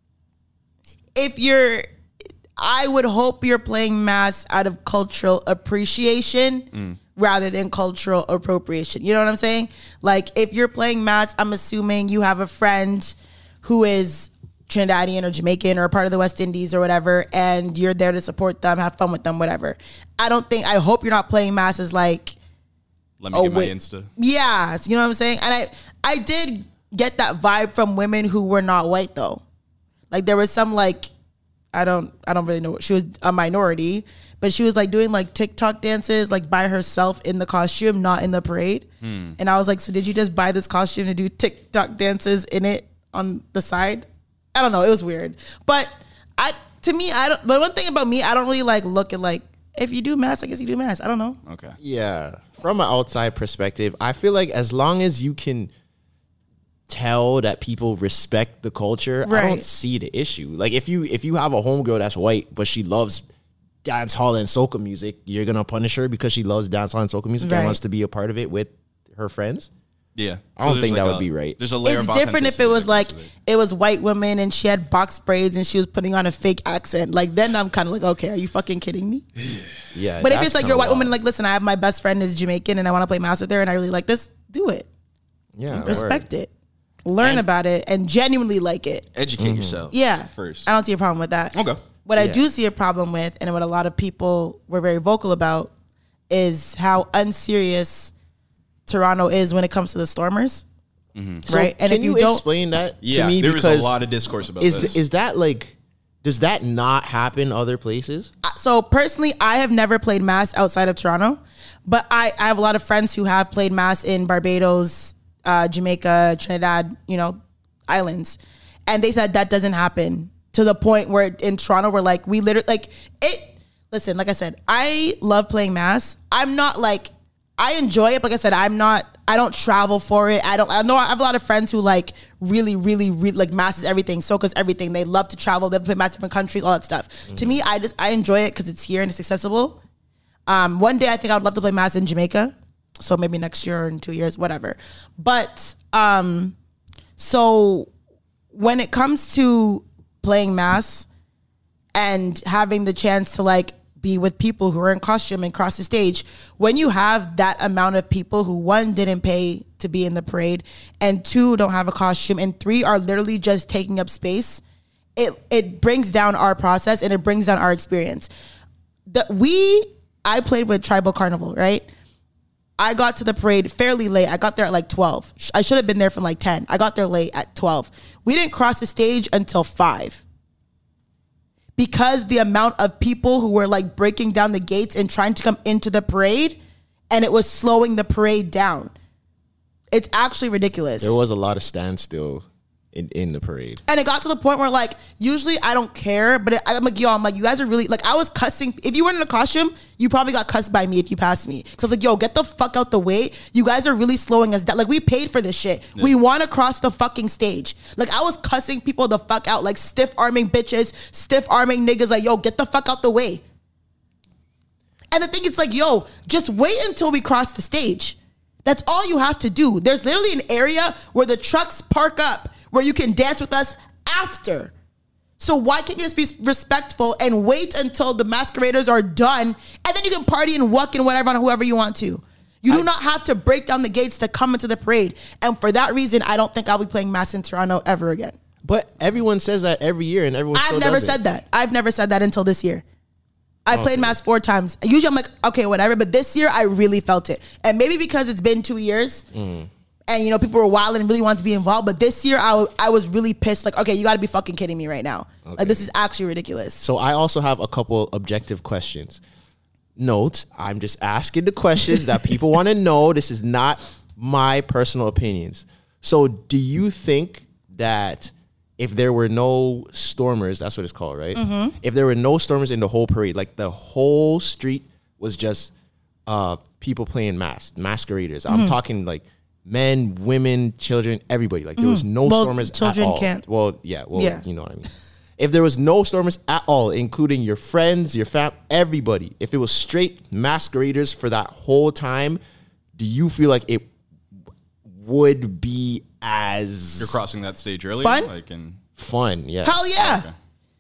if you're. I would hope you're playing mass out of cultural appreciation rather than cultural appropriation. You know what I'm saying? Like if you're playing mass, I'm assuming you have a friend who is Trinidadian or Jamaican or part of the West Indies or whatever, and you're there to support them, have fun with them, whatever. I don't think I hope you're not playing mass as like Let me Oh, get my wait. Insta. Yes, you know what I'm saying? And I I did get that vibe from women who were not white though. Like there was some like I don't I don't really know what she was a minority, but she was like doing like TikTok dances like by herself in the costume, not in the parade. Hmm. And I was like, "So did you just buy this costume to do TikTok dances in it on the side?" I don't know, it was weird. But I to me, I don't but one thing about me, I don't really like look at like if you do mass, I guess you do mass. I don't know. Okay. Yeah. From an outside perspective, I feel like as long as you can tell that people respect the culture, I Right. don't see the issue. Like if you if you have a homegirl that's white but she loves dance hall and soca music, you're gonna punish her because she loves dance hall and soca music Right. and wants to be a part of it with her friends. Yeah. I don't there's think that would be right. There's a layer it's of different if authenticity it was that like goes with it. it was white women and she had box braids and she was putting on a fake accent. Like then I'm kind of like, okay, are you fucking kidding me? Yeah. But if that's it's like kinda you're a white wild. woman, like listen, I have my best friend is Jamaican and I want to play mass with her and I really like this, do it. yeah, Respect it, learn about it, and genuinely like it. educate Mm-hmm. yourself. Yeah, First. I don't see a problem with that. Okay. What I do see a problem with, and what a lot of people were very vocal about, is how unserious Toronto is when it comes to the Stormers. Right, and can you, don't, explain that Yeah. to me? there was a because lot of discourse about is this. is that like does that not happen other places? so personally, I have never played mass outside of Toronto, but I, I have a lot of friends who have played mass in Barbados, uh, Jamaica, Trinidad, you know, islands, and they said that doesn't happen to the point where in Toronto we're like we literally like it. Listen, like I said, I love playing mass. I'm not like I enjoy it. But like I said, I'm not. I don't travel for it. I don't. I know I have a lot of friends who like really, really, really like masses everything, soca's everything. They love to travel. They've been to different countries, all that stuff. To me, I just I enjoy it because it's here and it's accessible. Um, one day I think I would love to play mass in Jamaica. So maybe next year or in two years, whatever. But um, so when it comes to playing mass and having the chance to like be with people who are in costume and cross the stage, when you have that amount of people who one didn't pay to be in the parade and two don't have a costume and three are literally just taking up space, it it brings down our process and it brings down our experience the we I played with Tribal Carnival, right? I got to the parade fairly late. I got there at like 12. Sh- I should have been there from like 10. I got there late at 12. We didn't cross the stage until 5. Because the amount of people who were like breaking down the gates and trying to come into the parade and it was slowing the parade down. It's actually ridiculous. There was a lot of standstill in, in the parade. And it got to the point where like usually I don't care, but it, I'm like yo, I'm like you guys are really like I was cussing. If you weren't in a costume, you probably got cussed by me if you passed me. Cause I was like yo, get the fuck out the way. You guys are really slowing us down. Like we paid for this shit. We want to cross the fucking stage. Like I was cussing people the fuck out, like stiff arming bitches, stiff arming niggas. Like yo, get the fuck out the way. And the thing is like, yo, just wait until we cross the stage. That's all you have to do. There's literally an area where the trucks park up where you can dance with us after. So why can't you just be respectful and wait until the masqueraders are done and then you can party and walk and whatever on whoever you want to. You do not have to break down the gates to come into the parade. And for that reason, I don't think I'll be playing mass in Toronto ever again. But everyone says that every year, and everyone. I've still never does it. Oh, said that. I've never said that until this year. I played mass four times. Usually I'm like, okay, whatever. But this year I really felt it. And maybe because it's been two years Mm. and, you know, people were wild and really wanted to be involved. But this year I, wa- I was really pissed. Like, okay, you got to be fucking kidding me right now. Like, this is actually ridiculous. So I also have a couple objective questions. Note: I'm just asking the questions that people want to know. This is not my personal opinions. So, do you think that if there were no stormers, that's what it's called, right? Mm-hmm. If there were no stormers in the whole parade, like the whole street was just uh, people playing mass masqueraders. Mm-hmm. I'm talking like men, women, children, everybody. Like there was no Mm-hmm. Well, stormers. children at all. can't. Well, yeah. Well, Yeah. you know what I mean. If there was no stormers at all, including your friends, your fam, everybody, if it was straight masqueraders for that whole time, do you feel like it would be as You're crossing that stage earlier. Fun? Like, and fun? Yeah. Hell yeah.